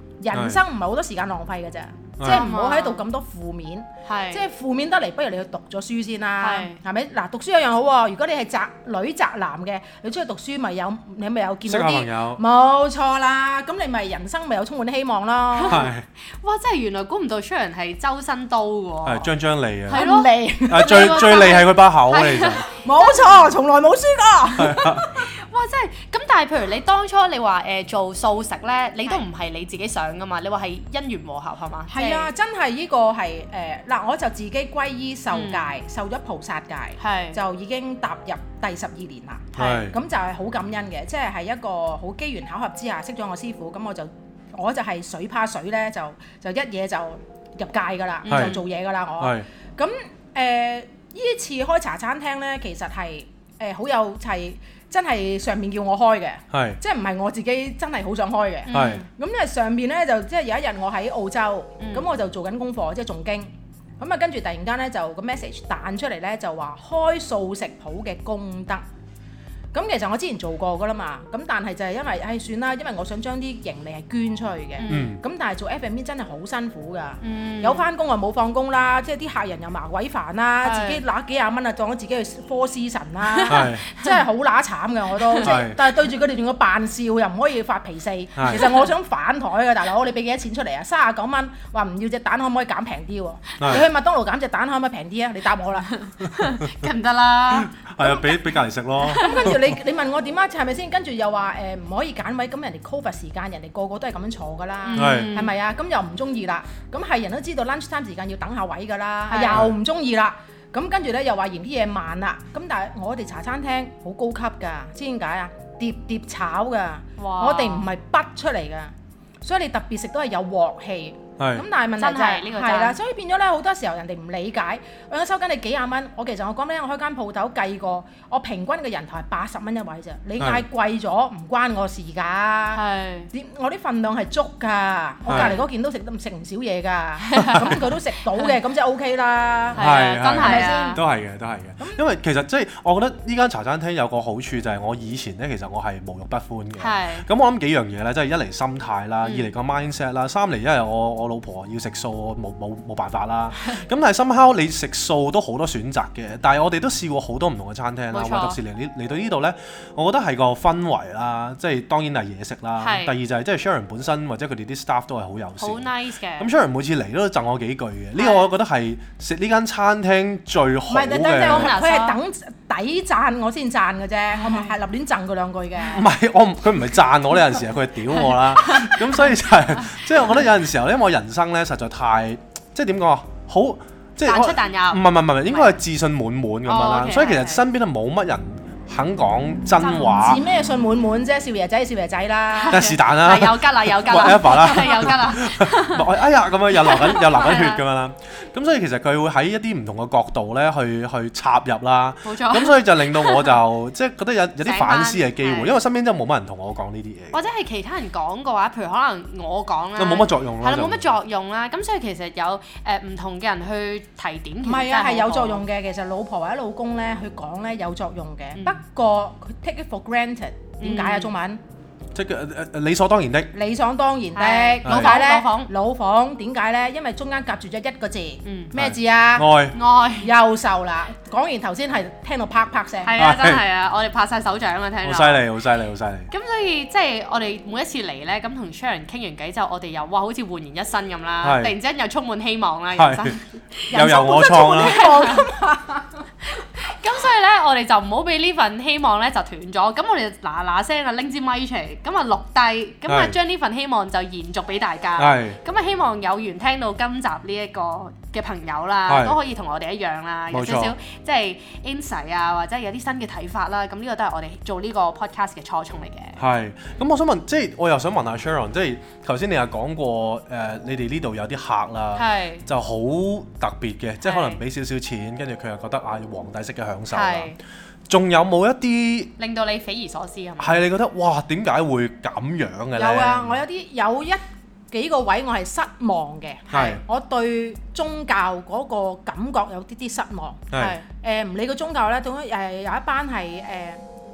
人生唔係好多時間浪費嘅啫，係即係唔好喺度咁多負面，係，即係負面得嚟，不如你去讀咗書先啦，係係咪？嗱，讀書有樣好喎，如果你係宅女宅男嘅，你出去讀書咪有，你咪有見到識下朋友啲，冇錯啦，咁你咪人生咪有充滿希望咯，係哇！真係原來估唔到 Sharon 係周身刀係喎，張張利啊！係咯利，啊最最利係佢把口啊其實冇錯，從來冇輸過，哇！真係咁，但係譬如你當初你話誒、呃做素食咧，你都唔係你自己想噶嘛，你話係因緣和合係嘛？係啊，真係呢個係誒嗱，我就自己歸依受戒，受咗菩薩戒，即係，係就已經踏入第十二年啦。係咁就係好感恩嘅，即係係一個好機緣巧合之下識咗我師傅，咁我就我就係水怕水呢，就就一嘢就入界㗎啦，係就做嘢㗎啦我。係咁誒呢次開茶餐廳呢，其實係誒好有係真係上面叫我開嘅，係即係唔係我自己真係好想開嘅。係咁咧上面咧就即係有一日我喺澳洲，咁、嗯我就做緊功課，即係仲經。咁啊，跟住突然間咧就個 message 彈出嚟咧，就話開素食鋪嘅功德。咁其實我之前做過噶啦嘛，咁但係就係因為，唉、算啦，因為我想將啲盈利係捐出去嘅。咁、嗯但係做 F&B 真係好辛苦噶，嗯有翻工啊冇放工啦，即係啲客人又麻鬼煩啦，係自己揦幾廿蚊啊當咗自己去科斯神啦，係 真係好乸慘嘅我都。即係係但係對住佢哋仲要扮笑，又唔可以發脾氣。係其實我想反台嘅大佬，你俾幾多錢出嚟啊？三十九蚊，話唔要隻蛋可唔可以減平啲喎？係你去麥當勞減隻蛋可唔可以平啲啊？你答我啦。梗唔得啦，係啊，俾俾隔離食咯，咁跟住你你問我點啊？係咪先？跟住又話誒唔可以揀位，咁人哋 cover 時間，人哋個個都係咁樣坐噶啦，係嗯係咪啊？咁又唔中意啦。咁係人都知道 lunch time 時間要等下位噶啦，係又唔中意啦。咁跟住咧又話嫌啲嘢慢啦。咁但係我哋茶餐廳好高級㗎，知點解啊？碟碟炒㗎，哇我哋唔係畢出嚟㗎，所以你特別食都係有鑊氣。係咁但係問題就係真係呢個真係啦，所以變咗咧好多時候人哋唔理解，喂我收緊你幾廿蚊，我其實我講俾你聽，我開間鋪頭計過，我平均嘅人頭係八十蚊一位啫，你係嗌貴咗唔關我事㗎。係點我啲份量係足㗎，我隔係離嗰件都食得食唔 少嘢㗎，咁佢都食到嘅，咁就 O K 啦係。啊，係真係係啊，都係嘅，都係嘅。因為其實即係我覺得呢間茶餐廳有個好處就係我以前咧，其實我係無肉不歡嘅。係咁我諗幾樣嘢咧，即係一嚟心態啦，二嚟個 mindset 啦，三嚟因為我我老婆要食素，我冇冇冇辦法啦。咁但係 somehow 你食素都好多選擇嘅，但係我哋都試過好多唔同嘅餐廳啦。冇錯唯獨是嚟呢嚟到呢度咧，我覺得係個氛圍啦，即係當然係嘢食啦。係第二就係即係 Sharon 本身或者佢哋啲 staff 都係好友好善。 nice 嘅，咁 Sharon 每次嚟都贈我幾句嘅，呢個我覺得係食呢間餐廳最唔好係，等等陣，我嘅。嗱佢係等抵讚我先讚嘅啫，我唔係立亂贈佢兩句嘅。唔係，我唔佢唔係讚我呢陣時啊，佢係屌我 啦。咁所以就係，即係我覺得有陣時候咧，因為我人生咧實在太，即係點講啊，好即係彈我出彈唔入，係唔係唔係，應該係自信滿滿咁樣哦啦。 ，OK，所以其實 OK 身邊都冇乜人肯講真話是，咩信滿滿啫，少爺仔少爺仔 啦。但係是但啦 係。有吉啦，有吉啦， Whatever 啦 係有吉啦，唔係哎呀咁樣又流緊又流緊血咁樣啦。咁所以其實佢會喺一啲唔同嘅角度咧去去插入啦。冇錯。咁所以就令到我 就即係覺得有有啲反思嘅機哦會，醒返因為身邊真係冇乜人同我講呢啲嘢嘅，或者係其他人講嘅話，譬如可能我講啦，就冇乜作用係咯。啦，就冇乜作用啦。咁所以其實有誒唔同嘅人去提點，唔其實係真啊，係好有好作用嘅。其實老婆或者老公咧，佢講咧有作用嘅。嗯不過佢 take it for granted，點解啊？嗯中文即係誒誒理所當然的，理所當然係的，點老解咧房？老房點解咧？因為中間夾住咗一個字，嗯咩字啊？愛愛。優秀啦！講完頭先係聽到啪啪聲， 係啊， 係真係啊，我哋拍晒手掌啊，聽好落。犀利，好犀利，好犀利。咁所以即係我哋每一次嚟咧，咁同 Sharon 傾完偈之後，我哋又哇好似煥然一新咁啦，係突然之間又充滿希望啦，人生係。 又由我人生創啊啦本身，充滿希望咁所以咧，我哋就唔好俾呢份希望咧就斷咗。咁我哋就嗱嗱聲啊，拎支咪出嚟，咁啊錄低，咁啊係將呢份希望就延續俾大家。係咁啊，希望有緣聽到今集呢一個嘅朋友啦，係都可以同我哋一樣啦，有冇錯少少即係 insight 啊，或者有啲新嘅睇法啦。咁呢個都係我哋做呢個 podcast 嘅初衷嚟嘅。係。咁我想問，即係我又想問下 Sharon，即係頭先你又講過誒，你哋呢度有啲客啦。係就好特別嘅，即係可係能俾少少錢，跟住佢又覺得啊，要皇帝式嘅享受啦係，仲有冇一啲令到你匪夷所思係咪？係你覺得哇點解會咁樣嘅咧？有啊！我有啲有一幾個位我係失望嘅，係我對宗教嗰個感覺有啲啲失望。係誒唔理個宗教咧，總之誒有一班係誒